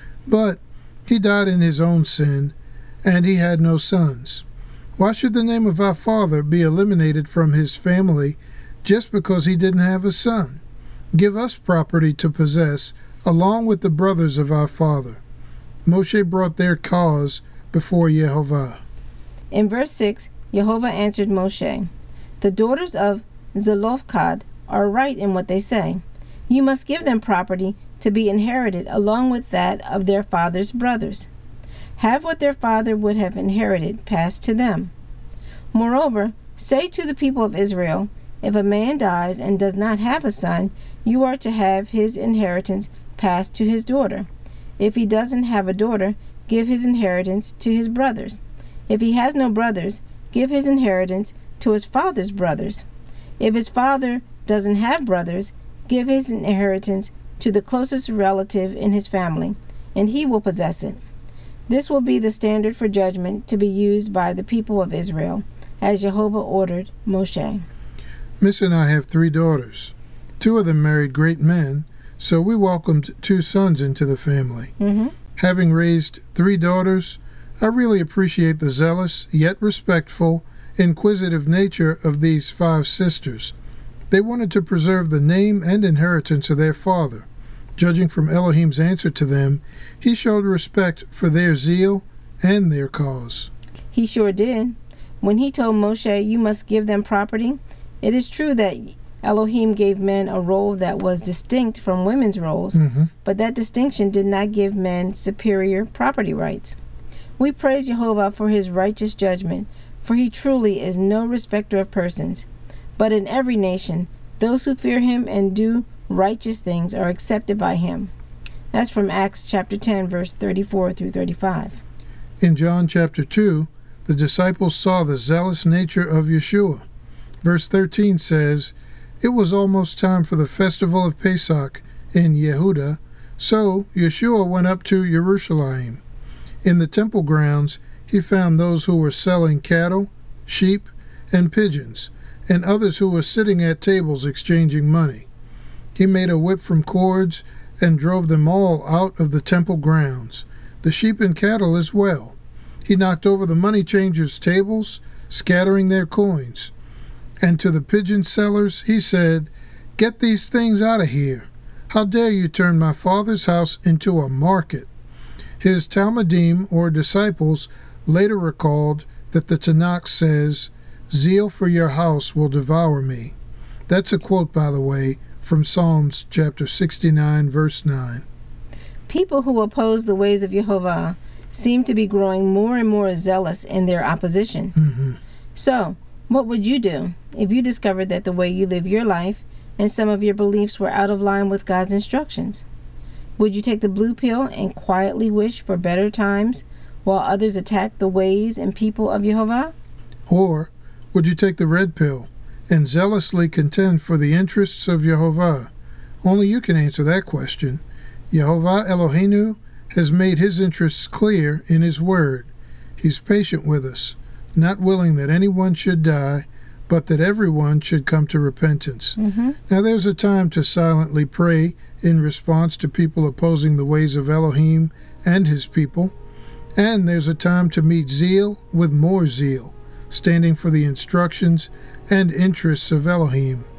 but he died in his own sin, and he had no sons. Why should the name of our father be eliminated from his family just because he didn't have a son? Give us property to possess, along with the brothers of our father. Moshe brought their cause before Jehovah. In verse 6, Jehovah answered Moshe, The daughters of Zelophehad are right in what they say. You must give them property to be inherited along with that of their father's brothers have what their father would have inherited passed to them. Moreover, say to the people of Israel, if a man dies and does not have a son, you are to have his inheritance passed to his daughter. If he doesn't have a daughter, give his inheritance to his brothers. If he has no brothers, give his inheritance to his father's brothers. If his father doesn't have brothers, give his inheritance to the closest relative in his family, and he will possess it. This will be the standard for judgment to be used by the people of Israel, as Jehovah ordered Moshe. Miss and I have three daughters. Two of them married great men, so we welcomed two sons into the family. Mm-hmm. Having raised three daughters, I really appreciate the zealous, yet respectful, inquisitive nature of these five sisters. They wanted to preserve the name and inheritance of their father. Judging from Elohim's answer to them, he showed respect for their zeal and their cause. He sure did. When he told Moshe, You must give them property, it is true that Elohim gave men a role that was distinct from women's roles, Mhm. but that distinction did not give men superior property rights. We praise Jehovah for his righteous judgment, for he truly is no respecter of persons. But in every nation, those who fear him and do righteous things are accepted by him. That's from Acts chapter 10, verse 34 through 35. In John chapter 2, the disciples saw the zealous nature of Yeshua. Verse 13 says, It was almost time for the festival of Pesach in Yehuda, so Yeshua went up to Jerusalem. In the temple grounds, he found those who were selling cattle, sheep, and pigeons, and others who were sitting at tables exchanging money. He made a whip from cords and drove them all out of the temple grounds, the sheep and cattle as well. He knocked over the money changers' tables, scattering their coins. And to the pigeon sellers he said, Get these things out of here. How dare you turn my father's house into a market? His Talmidim, or disciples, later recalled that the Tanakh says, Zeal for your house will devour me. That's a quote, by the way, from Psalms chapter 69, verse 9. People who oppose the ways of Jehovah seem to be growing more and more zealous in their opposition. hmm So, what would you do if you discovered that the way you live your life and some of your beliefs were out of line with God's instructions? Would you take the blue pill and quietly wish for better times while others attack the ways and people of Jehovah? Or would you take the red pill and zealously contend for the interests of Jehovah? Only you can answer that question. Jehovah Eloheinu has made his interests clear in his word. He's patient with us, not willing that anyone should die, but that everyone should come to repentance. Mm-hmm. Now there's a time to silently pray in response to people opposing the ways of Elohim and his people, and there's a time to meet zeal with more zeal, standing for the instructions and interests of Elohim.